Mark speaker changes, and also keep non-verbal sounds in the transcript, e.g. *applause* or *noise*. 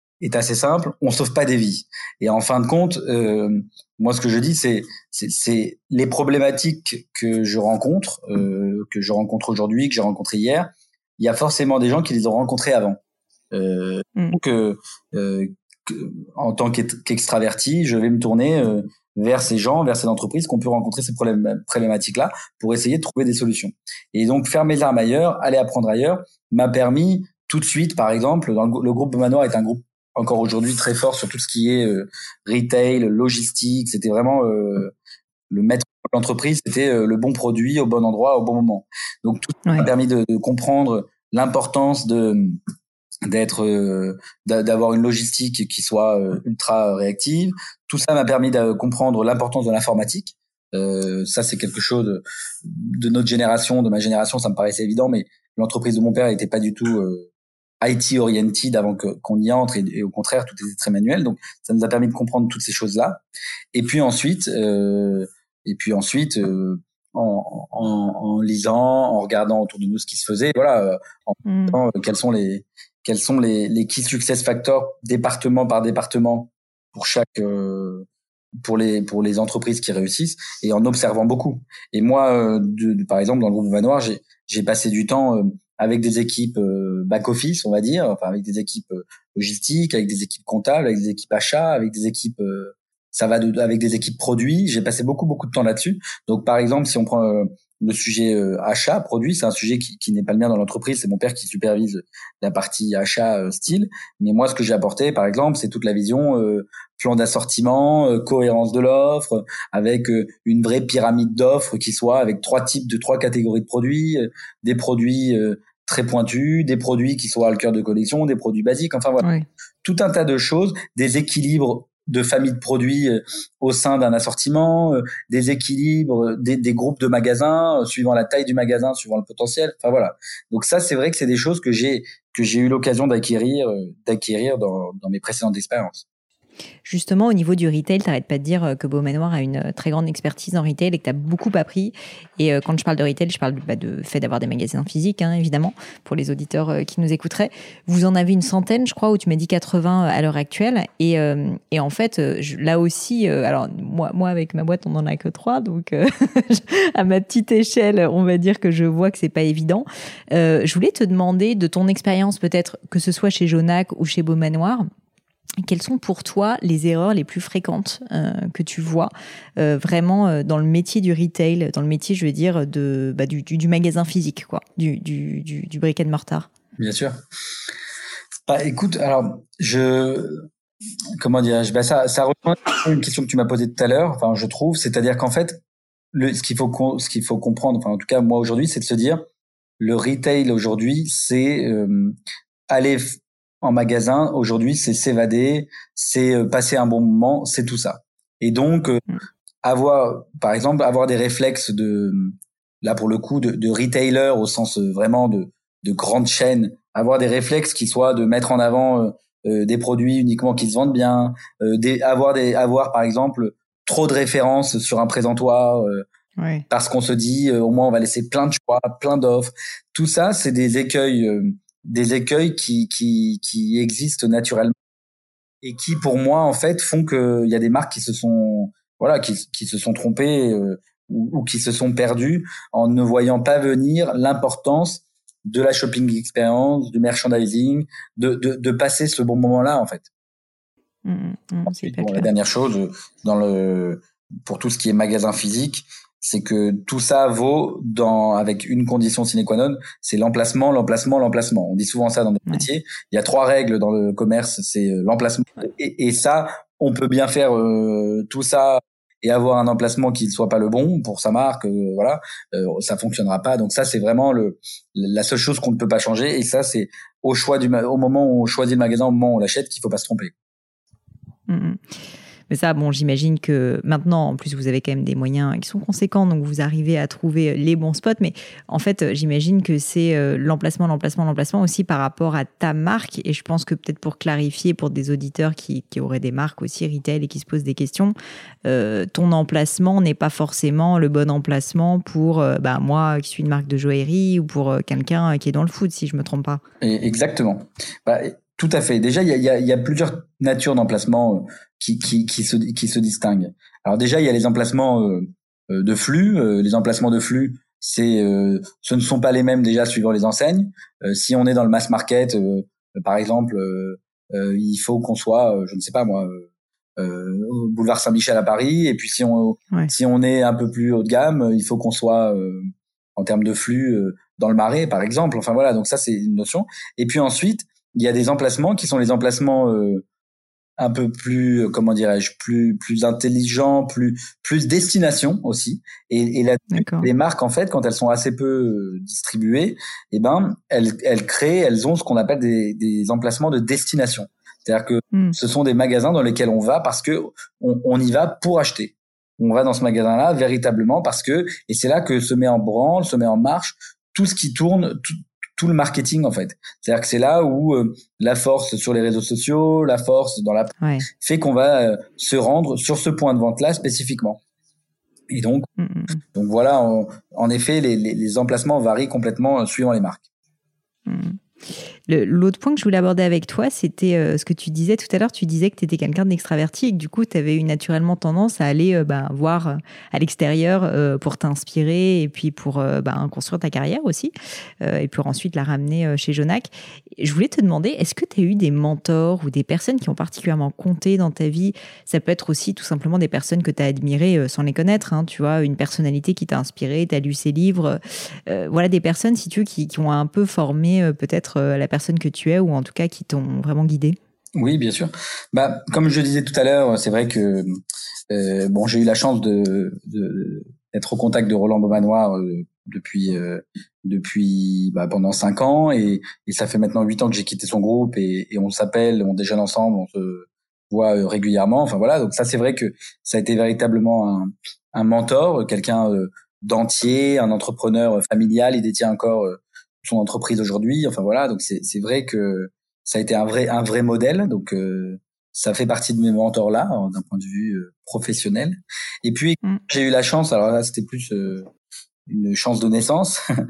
Speaker 1: est assez simple, on sauve pas des vies. Et en fin de compte, euh, moi, ce que je dis, c'est, c'est, les problématiques que je rencontre, euh, que je rencontre aujourd'hui, que j'ai rencontré hier, il y a forcément des gens qui les ont rencontrés avant. Euh, mm. Donc, euh, en tant qu'extraverti, je vais me tourner vers ces gens, vers ces entreprises qu'on peut rencontrer ces problèmes, problématiques-là pour essayer de trouver des solutions. Et donc faire mes armes ailleurs, aller apprendre ailleurs, m'a permis tout de suite, par exemple, dans le, groupe Manoir est un groupe encore aujourd'hui très fort sur tout ce qui est euh, retail, logistique. C'était vraiment euh, le maître de l'entreprise, c'était euh, le bon produit au bon endroit au bon moment. Donc tout ça m'a permis de, de comprendre l'importance de d'être d'avoir une logistique qui soit ultra réactive. Tout ça m'a permis de comprendre l'importance de l'informatique. Euh, ça, c'est quelque chose de, notre génération, de ma génération, ça me paraissait évident, mais l'entreprise de mon père n'était pas du tout euh, IT oriented avant qu'on y entre et, au contraire tout était très manuel. Donc ça nous a permis de comprendre toutes ces choses là et puis ensuite euh, et puis ensuite euh, en, en, en, lisant en regardant autour de nous ce qui se faisait voilà euh, en mmh. quels sont les quels sont les, les key success factors département par département pour chaque pour les pour les entreprises qui réussissent et en observant beaucoup. Et moi de, par exemple dans le groupe Vanoir j'ai j'ai passé du temps avec des équipes euh, back office, on va dire, enfin avec des équipes euh, logistiques, avec des équipes comptables, avec des équipes achats, avec des équipes euh, ça va de, avec des équipes produits. J'ai passé beaucoup beaucoup de temps là-dessus. Donc par exemple, si on prend le sujet achat, produit, c'est un sujet qui, qui n'est pas le mien dans l'entreprise. C'est mon père qui supervise la partie achat style. Mais moi, ce que j'ai apporté, par exemple, c'est toute la vision plan d'assortiment, cohérence de l'offre, avec une vraie pyramide d'offres qui soit avec trois types de trois catégories de produits, des produits très pointus, des produits qui soient le cœur de collection, des produits basiques, enfin voilà. Tout un tas de choses, des équilibres de familles de produits euh, au sein d'un assortiment, euh, des équilibres, euh, des, des, groupes de magasins suivant la taille du magasin, suivant le potentiel. Enfin voilà. Donc ça, c'est vrai que c'est des choses que j'ai que j'ai eu l'occasion d'acquérir d'acquérir dans, dans mes précédentes expériences.
Speaker 2: Justement, au niveau du retail, t'arrêtes pas de dire euh, que Beau Manoir a une euh, très grande expertise en retail et que tu as beaucoup appris. Et euh, quand je parle de retail, je parle bah, de fait d'avoir des magasins physiques, hein, évidemment, pour les auditeurs qui nous écouteraient. Vous en avez une centaine, je crois, où tu m'as dit 80 à l'heure actuelle. Et, en fait, là aussi, alors moi, moi, avec ma boîte, on n'en a que trois. Donc, *laughs* à ma petite échelle, on va dire que je vois que c'est pas évident. je voulais te demander de ton expérience, peut-être, que ce soit chez Jonac ou chez Beau Manoir quelles sont pour toi les erreurs les plus fréquentes euh, que tu vois euh, vraiment euh, dans le métier du retail, dans le métier, je veux dire, de, bah, du, magasin physique, quoi, du, du, du, du brick and mortar?
Speaker 1: Bien sûr. Bah, écoute, alors, je. Comment dire bah, ça, ça rejoint une question que tu m'as posée tout à l'heure, enfin, je trouve, c'est-à-dire qu'en fait, ce qu'il faut, ce qu'il faut comprendre, enfin, en tout cas, moi aujourd'hui, c'est de se dire, le retail aujourd'hui, c'est aller en magasin aujourd'hui, c'est s'évader, c'est euh, passer un bon moment, c'est tout ça. Et donc euh, mm. avoir, par exemple, avoir des réflexes de là pour le coup de, de retailer au sens euh, vraiment de de grande chaîne, avoir des réflexes qui soient de mettre en avant des produits uniquement qui se vendent bien, des, avoir des avoir par exemple trop de références sur un présentoir. Parce qu'on se dit au moins on va laisser plein de choix, plein d'offres. Tout ça, c'est des écueils des écueils qui, qui, qui existent naturellement et qui, pour moi, en fait, font qu'il y a des marques qui se sont, voilà, qui, qui se sont trompées euh, ou, qui se sont perdues en ne voyant pas venir l'importance de la shopping experience, du merchandising, de, de, de passer ce bon moment-là, en fait. Mmh, mmh, mmh bon, la dernière chose, dans le, pour tout ce qui est magasin physique, c'est que tout ça vaut dans avec une condition sine qua non, c'est l'emplacement, l'emplacement, l'emplacement. On dit souvent ça dans notre métier. Il y a trois règles dans le commerce, c'est euh, l'emplacement. Et, et, ça, on peut bien faire euh, tout ça et avoir un emplacement qui ne soit pas le bon pour sa marque, euh, voilà, euh, ça fonctionnera pas. Donc ça, c'est vraiment le la seule chose qu'on ne peut pas changer. Et ça, c'est au choix du au moment où on choisit le magasin, au moment où on l'achète, qu'il faut pas se tromper.
Speaker 2: Mmh, mmh. Mais ça, bon, j'imagine que maintenant, en plus, vous avez quand même des moyens qui sont conséquents, donc vous arrivez à trouver les bons spots. Mais en fait, j'imagine que c'est euh, l'emplacement, l'emplacement, l'emplacement aussi par rapport à ta marque. Et je pense que peut-être pour clarifier pour des auditeurs qui, qui, auraient des marques aussi retail et qui se posent des questions, euh, ton emplacement n'est pas forcément le bon emplacement pour euh, bah, moi qui suis une marque de joaillerie ou pour quelqu'un qui est dans le foot, si je me trompe pas.
Speaker 1: Exactement. Bah, tout à fait. Déjà, il y a, y a, plusieurs natures d'emplacement qui, qui, qui, se, qui se distinguent. Alors déjà, il y a les emplacements euh, euh, de flux. Euh, les emplacements de flux, c'est, ce ne sont pas les mêmes déjà suivant les enseignes. si on est dans le mass market, par exemple, il faut qu'on soit, je ne sais pas moi, au boulevard Saint-Michel à Paris. Et puis si on si on est un peu plus haut de gamme, il faut qu'on soit en termes de flux dans le marais, par exemple. Enfin voilà, donc ça c'est une notion. Et puis ensuite, il y a des emplacements qui sont les emplacements un peu plus comment dirais-je plus plus intelligent plus plus destination aussi. Et, et les marques en fait quand elles sont assez peu euh, distribuées eh ben elles elles créent elles ont ce qu'on appelle des, des emplacements de destination. C'est-à-dire que hmm. ce sont des magasins dans lesquels on va parce que on, on y va pour acheter. On va dans ce magasin là véritablement parce que et c'est là que se met en branle se met en marche tout ce qui tourne tout, tout le marketing en fait. C'est-à-dire que c'est là où euh, la force sur les réseaux sociaux, la force dans la fait qu'on va euh, se rendre sur ce point de vente là spécifiquement. Et donc, mm, mm, mm. donc voilà, en effet, les, les, les, emplacements varient complètement euh, suivant les marques.
Speaker 2: L'autre point que je voulais aborder avec toi, c'était euh, ce que tu disais tout à l'heure. Tu disais que tu étais quelqu'un d'extraverti et que du coup, tu avais eu naturellement tendance à aller euh, bah, voir euh, à l'extérieur pour t'inspirer et puis pour bah, construire ta carrière aussi, et puis ensuite la ramener chez Jonac. Je voulais te demander, est-ce que tu as eu des mentors ou des personnes qui ont particulièrement compté dans ta vie? Ça peut être aussi tout simplement des personnes que tu as admirées sans les connaître, hein, tu vois, une personnalité qui t'a inspiré, tu as lu ses livres. voilà des personnes, si tu veux, qui ont un peu formé peut-être la personne que tu es ou en tout cas qui t'ont vraiment guidé
Speaker 1: Oui, bien sûr. Bah, comme je disais tout à l'heure, c'est vrai que euh, bon, j'ai eu la chance de, d'être au contact de Roland Beaumanoir euh, depuis euh, depuis bah, pendant cinq ans et, ça fait maintenant huit ans que j'ai quitté son groupe et, on s'appelle, on déjeune ensemble, on se voit euh, régulièrement. Enfin voilà, donc ça c'est vrai que ça a été véritablement un mentor, quelqu'un d'entier, un entrepreneur familial. Il détient encore son entreprise aujourd'hui. Enfin voilà, donc c'est c'est vrai que ça a été un vrai un vrai modèle. Donc euh, ça fait partie de mes mentors là d'un point de vue euh, professionnel. Et puis mm. j'ai eu la chance, alors là c'était plus euh, une chance de naissance,